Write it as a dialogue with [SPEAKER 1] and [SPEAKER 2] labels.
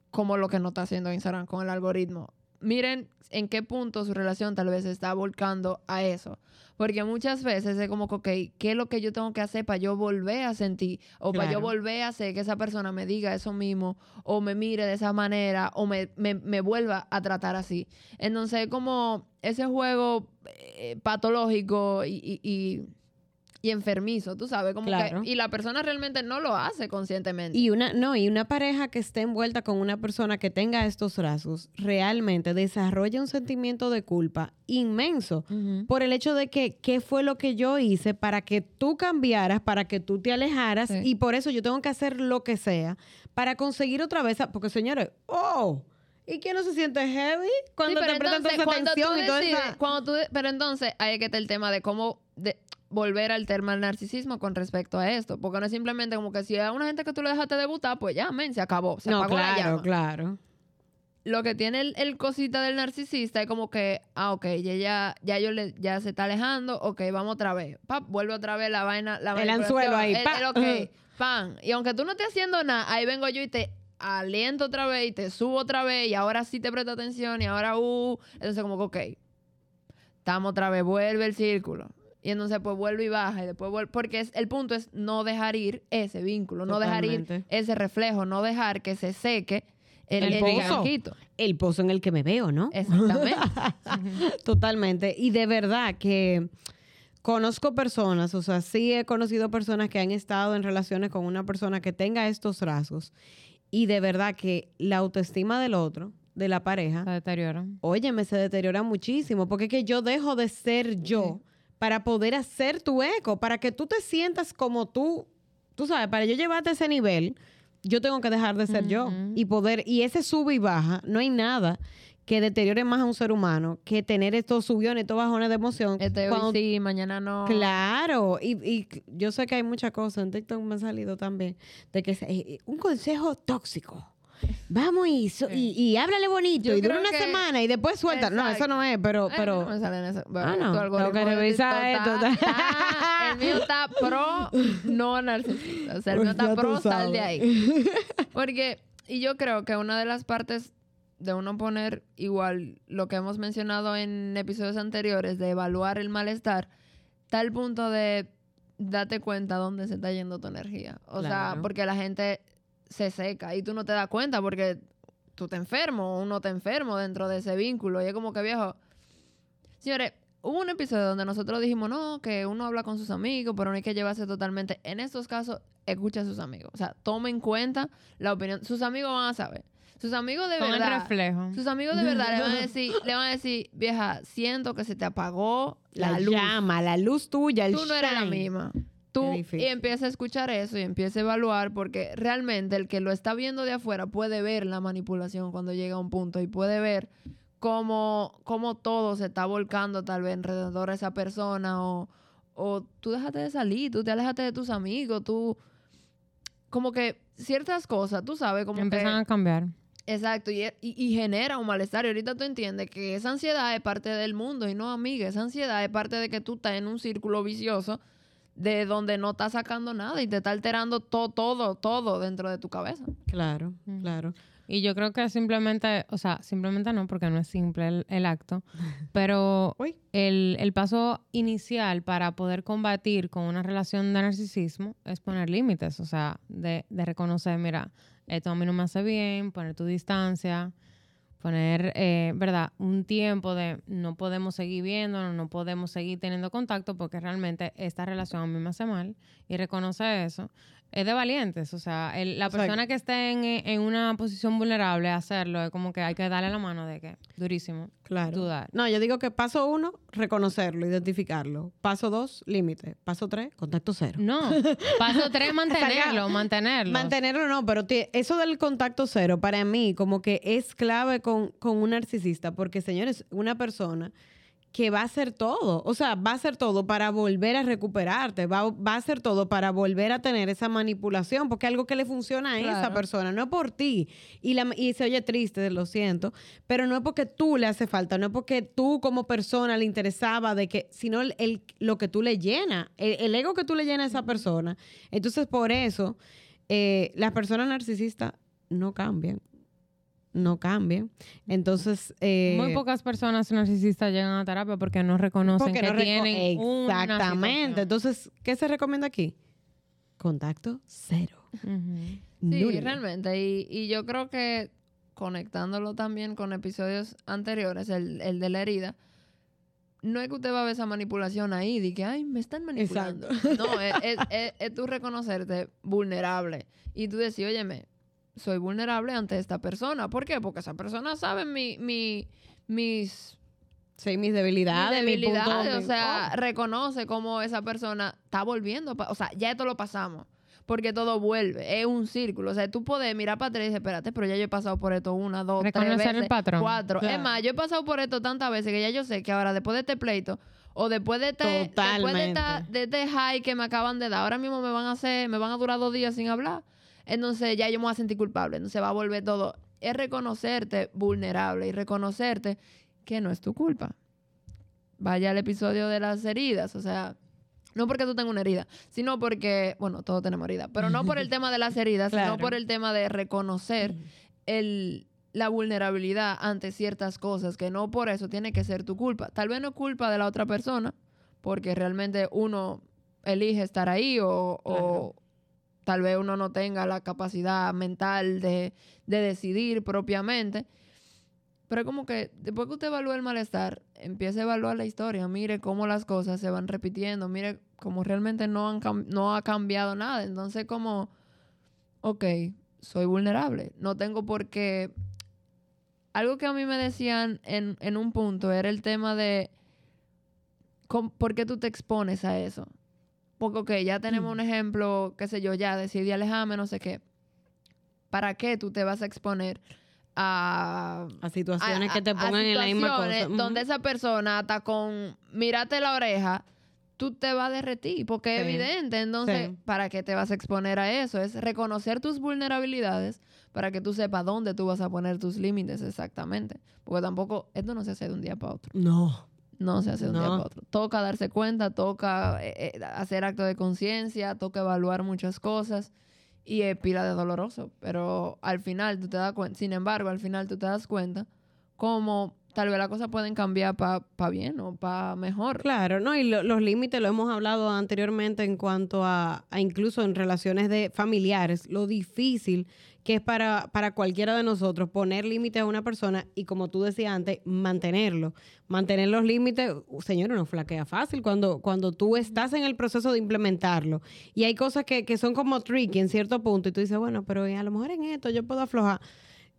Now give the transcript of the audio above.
[SPEAKER 1] como lo que no está haciendo Instagram con el algoritmo. Miren en qué punto su relación tal vez se está volcando a eso. Porque muchas veces es como que, ok, ¿qué es lo que yo tengo que hacer para yo volver a sentir? O para yo volver a hacer que esa persona me diga eso mismo, o me mire de esa manera, o me, me- me vuelva a tratar así. Entonces, es como ese juego eh, patológico y, y- y- y enfermizo, tú sabes, como
[SPEAKER 2] Claro.
[SPEAKER 1] que... Y la persona realmente no lo hace conscientemente.
[SPEAKER 2] Y una, no, y una pareja que esté envuelta con una persona que tenga estos rasgos, realmente desarrolla un sentimiento de culpa inmenso por el hecho de que qué fue lo que yo hice para que tú cambiaras, para que tú te alejaras,
[SPEAKER 1] Sí.
[SPEAKER 2] y por eso yo tengo que hacer lo que sea para conseguir otra vez, a- porque señores, oh, ¿y quién no se siente heavy cuando
[SPEAKER 1] Sí,
[SPEAKER 2] te prestan toda esa atención y
[SPEAKER 1] decides-
[SPEAKER 2] esa...
[SPEAKER 1] cuando tú pero entonces ahí que está el tema de cómo de- volver al tema del narcisismo con respecto a esto. Porque no es simplemente como que si a una gente que tú le dejaste debutar, pues ya, men, se acabó. Se
[SPEAKER 2] No,
[SPEAKER 1] apagó la
[SPEAKER 2] claro,
[SPEAKER 1] llama.
[SPEAKER 2] claro.
[SPEAKER 1] Lo que tiene el, el cosita del narcisista es como que, ah, ok, ya, ya, ya, yo le, ya se está alejando, ok, vamos otra vez. Pap, vuelve otra vez la vaina. La
[SPEAKER 2] El anzuelo ahí,
[SPEAKER 1] el-
[SPEAKER 2] pa.
[SPEAKER 1] el ok, pan. Y aunque tú no estés haciendo nada, ahí vengo yo y te aliento otra vez y te subo otra vez y ahora sí te presto atención y ahora, uh. Entonces, como que, ok, estamos otra vez, vuelve el círculo. Y entonces, pues vuelve y baja y después vuelve. Porque es, el punto es no dejar ir ese vínculo, no dejar ir ese reflejo, no dejar que se seque el,
[SPEAKER 2] El
[SPEAKER 1] el
[SPEAKER 2] pozo. El pozo en el que me veo, ¿no?
[SPEAKER 1] Exactamente.
[SPEAKER 2] Totalmente. Y de verdad que conozco personas, o sea, sí he conocido personas que han estado en relaciones con una persona que tenga estos rasgos. Y de verdad que la autoestima del otro, de la pareja,
[SPEAKER 3] Se deteriora.
[SPEAKER 2] óyeme, se deteriora muchísimo. Porque es que yo dejo de ser yo para poder hacer tu eco, para que tú te sientas como tú. Tú sabes, para yo llevarte a ese nivel, yo tengo que dejar de ser yo y poder. Y ese sube y baja, no hay nada que deteriore más a un ser humano que tener estos subiones, estos bajones de emoción.
[SPEAKER 1] Este
[SPEAKER 2] cuando-
[SPEAKER 1] hoy sí, mañana no.
[SPEAKER 2] Claro, y, y yo sé que hay muchas cosas, en TikTok me ha salido también, de que es eh, un consejo tóxico. vamos y, so- y, y háblale bonito
[SPEAKER 1] Yo
[SPEAKER 2] y dura una
[SPEAKER 1] que-
[SPEAKER 2] semana y después suelta. No, eso no es, pero,
[SPEAKER 1] Ay,
[SPEAKER 2] pero
[SPEAKER 1] no me en eso.
[SPEAKER 2] Ah, no. Tengo que revisar esto.
[SPEAKER 1] está- está- el mío está pro, no narcisista. O sea, el mío
[SPEAKER 2] Pues
[SPEAKER 1] está pro, sal de ahí. Porque, y yo creo que una de las partes de uno poner igual lo que hemos mencionado en episodios anteriores, de evaluar el malestar, el punto de date cuenta dónde se está yendo tu energía. O sea, porque la gente se seca y tú no te das cuenta porque tú te enfermo, uno te enfermo dentro de ese vínculo. Y es como que viejo. Señores, hubo un episodio donde nosotros dijimos, no, que uno habla con sus amigos, pero no hay que llevarse totalmente. En estos casos, escucha a sus amigos. O sea, tome en cuenta la opinión. Sus amigos van a saber. Sus amigos de
[SPEAKER 3] Son el
[SPEAKER 1] verdad.
[SPEAKER 3] reflejo.
[SPEAKER 1] Sus amigos de verdad le van a decir, le van a decir, vieja, siento que se te apagó la,
[SPEAKER 2] la,
[SPEAKER 1] luz.
[SPEAKER 2] llama, la luz tuya, el
[SPEAKER 1] Tú no eres la
[SPEAKER 2] shine.
[SPEAKER 1] misma. Tú y empieza a escuchar eso y empieza a evaluar porque realmente el que lo está viendo de afuera puede ver la manipulación cuando llega a un punto y puede ver cómo, cómo todo se está volcando tal vez alrededor de esa persona o, o tú déjate de salir, tú te alejaste de tus amigos, tú como que ciertas cosas, tú sabes, como
[SPEAKER 3] Empiezan
[SPEAKER 1] que
[SPEAKER 3] a cambiar.
[SPEAKER 1] Exacto, y, y- y genera un malestar. Y ahorita tú entiendes que esa ansiedad es parte del mundo y no, amiga, esa ansiedad es parte de que tú estás en un círculo vicioso de donde no estás sacando nada y te está alterando todo, todo, todo dentro de tu cabeza.
[SPEAKER 2] Claro, claro.
[SPEAKER 3] Y yo creo que simplemente, o sea, simplemente no, porque no es simple el, el acto, pero el, el paso inicial para poder combatir con una relación de narcisismo es poner límites, o sea, de, de reconocer, mira, esto a mí no me hace bien, poner tu distancia, poner, eh, ¿verdad? Un tiempo de no podemos seguir viéndonos, no podemos seguir teniendo contacto porque realmente esta relación a mí me hace mal y reconocer eso es de valientes, o sea, el- la persona que esté en, en una posición vulnerable a hacerlo es como que hay que darle la mano de que durísimo,
[SPEAKER 2] Claro.
[SPEAKER 3] dudar.
[SPEAKER 2] No, yo digo que paso uno, reconocerlo, identificarlo. Paso dos, límite. Paso tres, contacto cero.
[SPEAKER 3] No, paso tres, mantenerlo, mantenerlo.
[SPEAKER 2] Mantenerlo no, pero eso del contacto cero para mí como que es clave con, con un narcisista, porque señores, una persona que va a hacer todo, o sea, va a hacer todo para volver a recuperarte, va, va a hacer todo para volver a tener esa manipulación, porque es algo que le funciona a esa persona, no es por ti. Y, la, y se oye triste, lo siento, pero no es porque tú le hace falta, no es porque tú como persona le interesaba de que, sino el, el- lo que tú le llena, el, el ego que tú le llenas a esa persona. Entonces, por eso, eh, las personas narcisistas no cambian. No cambian. Entonces, eh,
[SPEAKER 3] Muy pocas personas narcisistas llegan a terapia porque no reconocen
[SPEAKER 2] porque
[SPEAKER 3] que
[SPEAKER 2] no reco-
[SPEAKER 3] tienen
[SPEAKER 2] Exactamente. Entonces, ¿qué se recomienda aquí? Contacto cero.
[SPEAKER 1] Sí, realmente. Y, y yo creo que conectándolo también con episodios anteriores, el, el de la herida, no es que usted va a ver esa manipulación ahí, de que, ay, me están manipulando. No, es, es, es- es tú reconocerte vulnerable. Y tú decir, óyeme, soy vulnerable ante esta persona. ¿Por qué? Porque esa persona sabe mi, mi, mis
[SPEAKER 2] Sí, mis debilidades.
[SPEAKER 1] mis
[SPEAKER 2] mi punto-
[SPEAKER 1] debilidades, o sea,
[SPEAKER 2] oh.
[SPEAKER 1] reconoce cómo esa persona está volviendo, o sea, ya esto lo pasamos, porque todo vuelve, es un círculo, o sea, tú puedes mirar para atrás y decir, espérate, pero ya yo he pasado por esto una, dos, tres
[SPEAKER 3] Reconocer
[SPEAKER 1] veces,
[SPEAKER 3] el patrón.
[SPEAKER 1] cuatro, es
[SPEAKER 2] Claro.
[SPEAKER 1] más, yo he pasado por esto tantas veces que ya yo sé que ahora después de este pleito, o después de este, después de, esta- de este high que me acaban de dar, ahora mismo me van a hacer, me van a durar dos días sin hablar, entonces ya yo me voy a sentir culpable, entonces va a volver todo, es reconocerte vulnerable y reconocerte que no es tu culpa vaya al episodio de las heridas, o sea, no porque tú tengas una herida, sino porque, bueno, todos tenemos heridas, pero no por el tema de las heridas,
[SPEAKER 2] Claro.
[SPEAKER 1] sino por el tema de reconocer el, la vulnerabilidad ante ciertas cosas, que no por eso tiene que ser tu culpa. Tal vez no es culpa de la otra persona, porque realmente uno elige estar ahí o, o tal vez uno no tenga la capacidad mental de, de decidir propiamente. Pero es como que después que usted evalúa el malestar, empiece a evaluar la historia. Mire cómo las cosas se van repitiendo. Mire cómo realmente no, han no ha cambiado nada. Entonces, como, ok, soy vulnerable. No tengo por qué. Algo que a mí me decían en, en un punto era el tema de por qué tú te expones a eso. Porque, ok, ya tenemos un ejemplo, qué sé yo, ya decidí alejarme, no sé qué. ¿Para qué tú te vas a exponer a
[SPEAKER 2] A situaciones
[SPEAKER 1] a-
[SPEAKER 2] que te
[SPEAKER 1] a
[SPEAKER 2] pongan en la misma cosa.
[SPEAKER 1] Donde esa persona hasta con mirate la oreja tú te vas a derretir, porque es evidente. Entonces,
[SPEAKER 2] Sí.
[SPEAKER 1] ¿para qué te vas a exponer a eso? Es reconocer tus vulnerabilidades para que tú sepas dónde tú vas a poner tus límites exactamente. Porque tampoco, esto no se hace de un día para otro.
[SPEAKER 2] No.
[SPEAKER 1] No se hace de un día para otro. Toca darse cuenta, toca eh, eh, hacer acto de conciencia, toca evaluar muchas cosas y es pila de doloroso. Pero al final tú te das cuenta, sin embargo, al final tú te das cuenta cómo tal vez las cosas pueden cambiar para bien o para mejor.
[SPEAKER 2] Claro, no, y lo- los límites lo hemos hablado anteriormente en cuanto a, incluso en relaciones de familiares, lo difícil que es para, para cualquiera de nosotros poner límites a una persona y como tú decías antes, mantenerlo. Mantener los límites, uh, señor, no flaquea fácil cuando, cuando tú estás en el proceso de implementarlo. Y hay cosas que, que son como tricky en cierto punto y tú dices, bueno, pero a lo mejor en esto yo puedo aflojar.